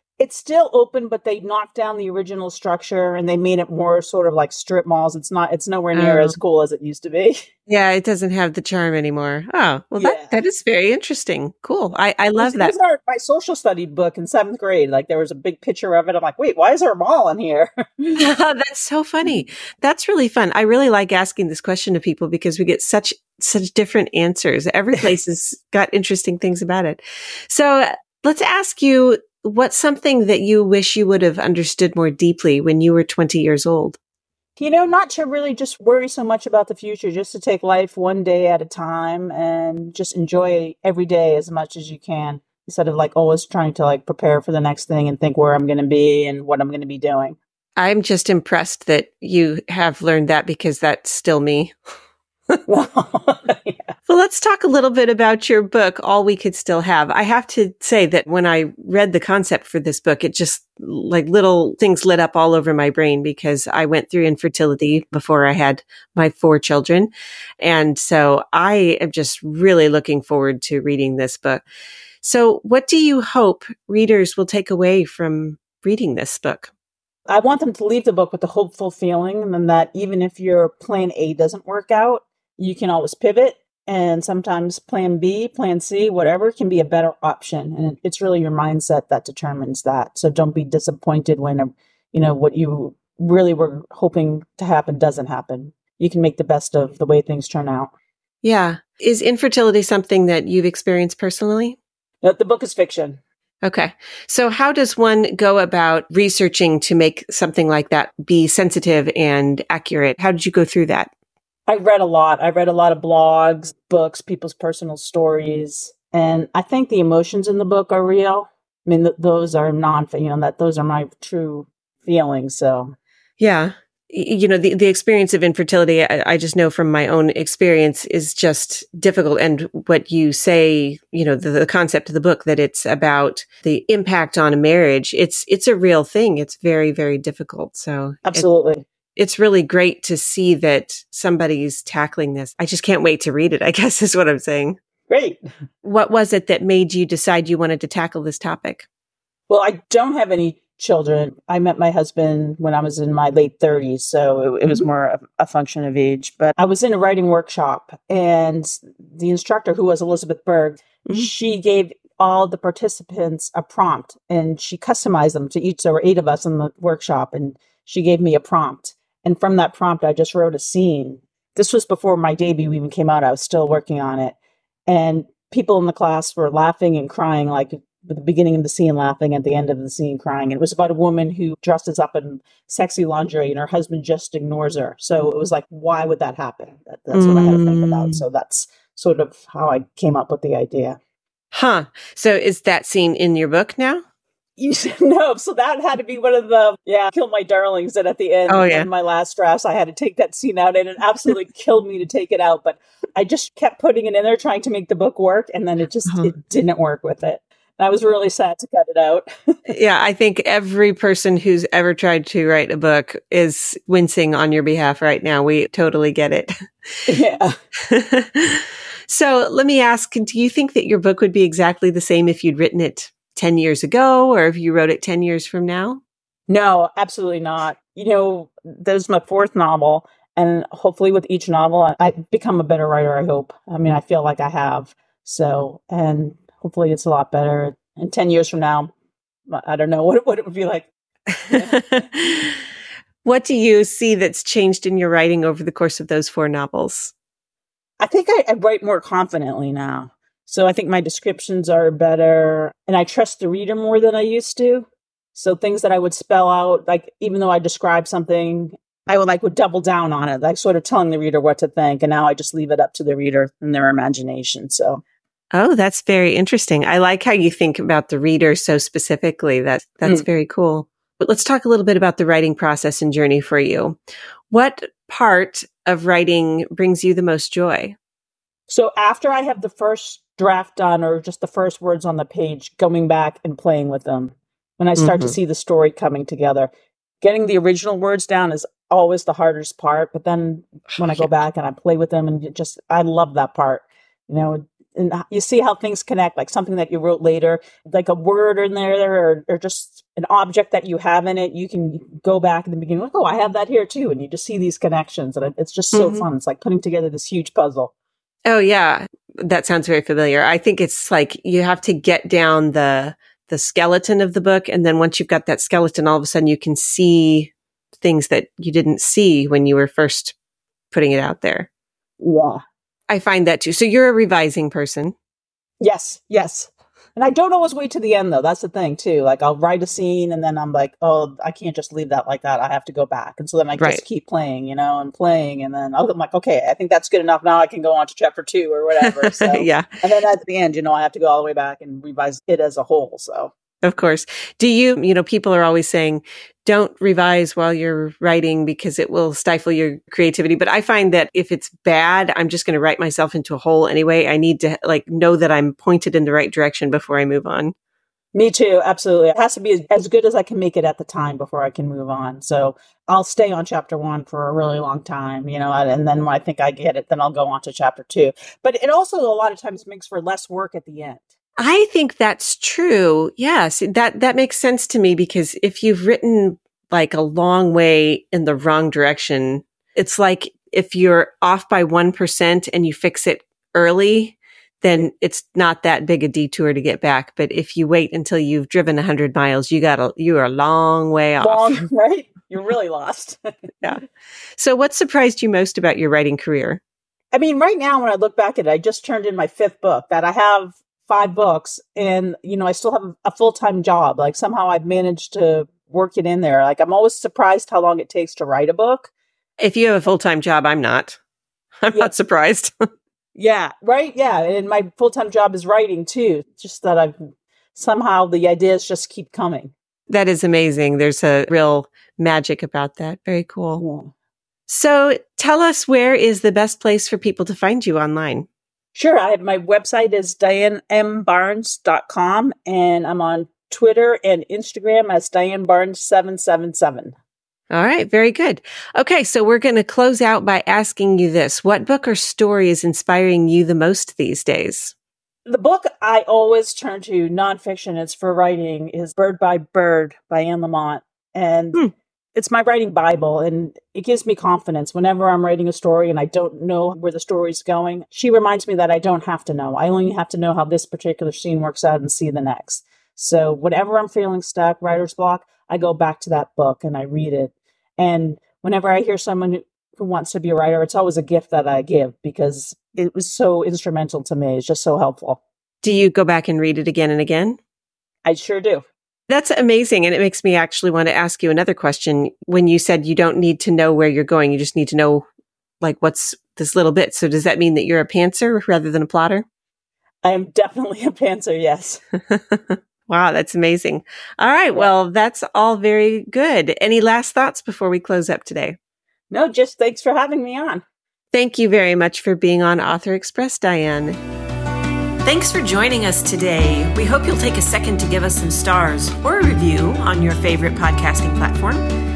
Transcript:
It's still open, but they knocked down the original structure and they made it more sort of like strip malls. It's not, it's nowhere near oh. as oh. cool as it used to be. Yeah, it doesn't have the charm anymore. Oh, well, yeah. that, that is very interesting. Cool. I, I love that. It was our, my social study book in seventh grade. Like there was a big picture of it. I'm like, wait, why is there a mall in here? That's so funny. That's really fun. I really like asking this question to people because we get such such different answers. Every place has got interesting things about it. So let's ask you what's something that you wish you would have understood more deeply when you were 20 years old? You know, not to really just worry so much about the future, just to take life one day at a time and just enjoy every day as much as you can instead of like always trying to like prepare for the next thing and think where I'm going to be and what I'm going to be doing. I'm just impressed that you have learned that because that's still me. well, yeah. Well, let's talk a little bit about your book, All We Could Still Have. I have to say that when I read the concept for this book, it just like little things lit up all over my brain because I went through infertility before I had my four children. And so I am just really looking forward to reading this book. So what do you hope readers will take away from reading this book? I want them to leave the book with a hopeful feeling and that even if your plan A doesn't work out, you can always pivot and sometimes plan B, plan C, whatever can be a better option. And it's really your mindset that determines that. So don't be disappointed when, you know, what you really were hoping to happen doesn't happen. You can make the best of the way things turn out. Yeah. Is infertility something that you've experienced personally? No, the book is fiction. Okay. So how does one go about researching to make something like that be sensitive and accurate? How did you go through that? I read a lot. I read a lot of blogs, books, people's personal stories, and I think the emotions in the book are real. I mean, th- those are non, you know, that those are my true feelings. So, yeah, you know, the the experience of infertility, I, I just know from my own experience is just difficult. And what you say, you know, the, the concept of the book that it's about the impact on a marriage, it's it's a real thing. It's very very difficult. So, absolutely. It's really great to see that somebody's tackling this. I just can't wait to read it, I guess is what I'm saying. Great. What was it that made you decide you wanted to tackle this topic? Well, I don't have any children. I met my husband when I was in my late 30s, so it, it was mm-hmm. more a function of age. But I was in a writing workshop, and the instructor, who was Elizabeth Berg, mm-hmm. she gave all the participants a prompt and she customized them to each. There were eight of us in the workshop, and she gave me a prompt. And from that prompt, I just wrote a scene. This was before my debut even came out. I was still working on it. And people in the class were laughing and crying like at the beginning of the scene laughing, at the end of the scene crying. And it was about a woman who dresses up in sexy lingerie and her husband just ignores her. So it was like, why would that happen? That, that's mm. what I had to think about. Mm. So that's sort of how I came up with the idea. Huh. So is that scene in your book now? You said no, so that had to be one of the yeah, kill my darlings. And at the end, oh, yeah. in my last drafts, I had to take that scene out, and it absolutely killed me to take it out. But I just kept putting it in there, trying to make the book work, and then it just uh-huh. it didn't work with it. I was really sad to cut it out. yeah, I think every person who's ever tried to write a book is wincing on your behalf right now. We totally get it. Yeah. so let me ask do you think that your book would be exactly the same if you'd written it 10 years ago or if you wrote it 10 years from now? No, absolutely not. You know, there's my fourth novel. And hopefully, with each novel, I become a better writer, I hope. I mean, I feel like I have. So, and hopefully it's a lot better. And 10 years from now, I don't know what, what it would be like. what do you see that's changed in your writing over the course of those four novels? I think I, I write more confidently now. So I think my descriptions are better and I trust the reader more than I used to. So things that I would spell out, like even though I describe something, I would like would double down on it, like sort of telling the reader what to think. And now I just leave it up to the reader and their imagination. So Oh, that's very interesting. I like how you think about the reader so specifically. That that's mm. very cool. But let's talk a little bit about the writing process and journey for you. What part of writing brings you the most joy? So after I have the first draft done or just the first words on the page, going back and playing with them, when I start mm-hmm. to see the story coming together, getting the original words down is always the hardest part. But then when I go back and I play with them and just, I love that part. You know, and you see how things connect, like something that you wrote later, like a word in there or, or just an object that you have in it. You can go back in the beginning, like, oh, I have that here too. And you just see these connections. And it's just so mm-hmm. fun. It's like putting together this huge puzzle. Oh, yeah. That sounds very familiar. I think it's like you have to get down the, the skeleton of the book. And then once you've got that skeleton, all of a sudden you can see things that you didn't see when you were first putting it out there. Yeah. I find that too. So you're a revising person. Yes, yes. And I don't always wait to the end though. That's the thing too. Like I'll write a scene and then I'm like, oh, I can't just leave that like that. I have to go back. And so then I right. just keep playing, you know, and playing. And then oh, I'm like, okay, I think that's good enough. Now I can go on to chapter two or whatever. So yeah. And then at the end, you know, I have to go all the way back and revise it as a whole. So of course. Do you, you know, people are always saying, don't revise while you're writing because it will stifle your creativity. But I find that if it's bad, I'm just going to write myself into a hole anyway. I need to like know that I'm pointed in the right direction before I move on. Me too. Absolutely. It has to be as good as I can make it at the time before I can move on. So I'll stay on chapter one for a really long time, you know, and then when I think I get it, then I'll go on to chapter two. But it also a lot of times makes for less work at the end. I think that's true. Yes, that that makes sense to me because if you've written like a long way in the wrong direction, it's like if you're off by 1% and you fix it early, then it's not that big a detour to get back. But if you wait until you've driven 100 miles, you got a you are a long way off. Long, right? You're really lost. yeah. So what surprised you most about your writing career? I mean, right now when I look back at it, I just turned in my fifth book that I have five books and you know i still have a full-time job. Like somehow i've managed to work it in there. Like i'm always surprised how long it takes to write a book. If you have a full-time job i'm not. I'm yeah. not surprised. Yeah right? Yeah and my full-time job is writing too. Just that i've somehow the ideas just keep coming. That is amazing. There's a real magic about that. Very cool. Yeah. so tell us where is the best place for people to find you online Sure. I have my website is dianembarnes.com and I'm on Twitter and Instagram as Diane Barnes 777. All right, very good. Okay, so we're going to close out by asking you this. What book or story is inspiring you the most these days? The book I always turn to, nonfiction, it's for writing, is Bird by Bird by Anne Lamott. And hmm. It's my writing Bible, and it gives me confidence whenever I'm writing a story and I don't know where the story's going. She reminds me that I don't have to know. I only have to know how this particular scene works out and see the next. So, whenever I'm feeling stuck, writer's block, I go back to that book and I read it and whenever I hear someone who wants to be a writer, it's always a gift that I give because it was so instrumental to me. It's just so helpful. Do you go back and read it again and again? I sure do. That's amazing. And it makes me actually want to ask you another question. When you said you don't need to know where you're going, you just need to know like what's this little bit. So does that mean that you're a pantser rather than a plotter? I am definitely a pantser, yes. Wow, that's amazing. All right. Well, that's all very good. Any last thoughts before we close up today? No, just thanks for having me on. Thank you very much for being on Author Express, Diane. Thanks for joining us today. We hope you'll take a second to give us some stars or a review on your favorite podcasting platform.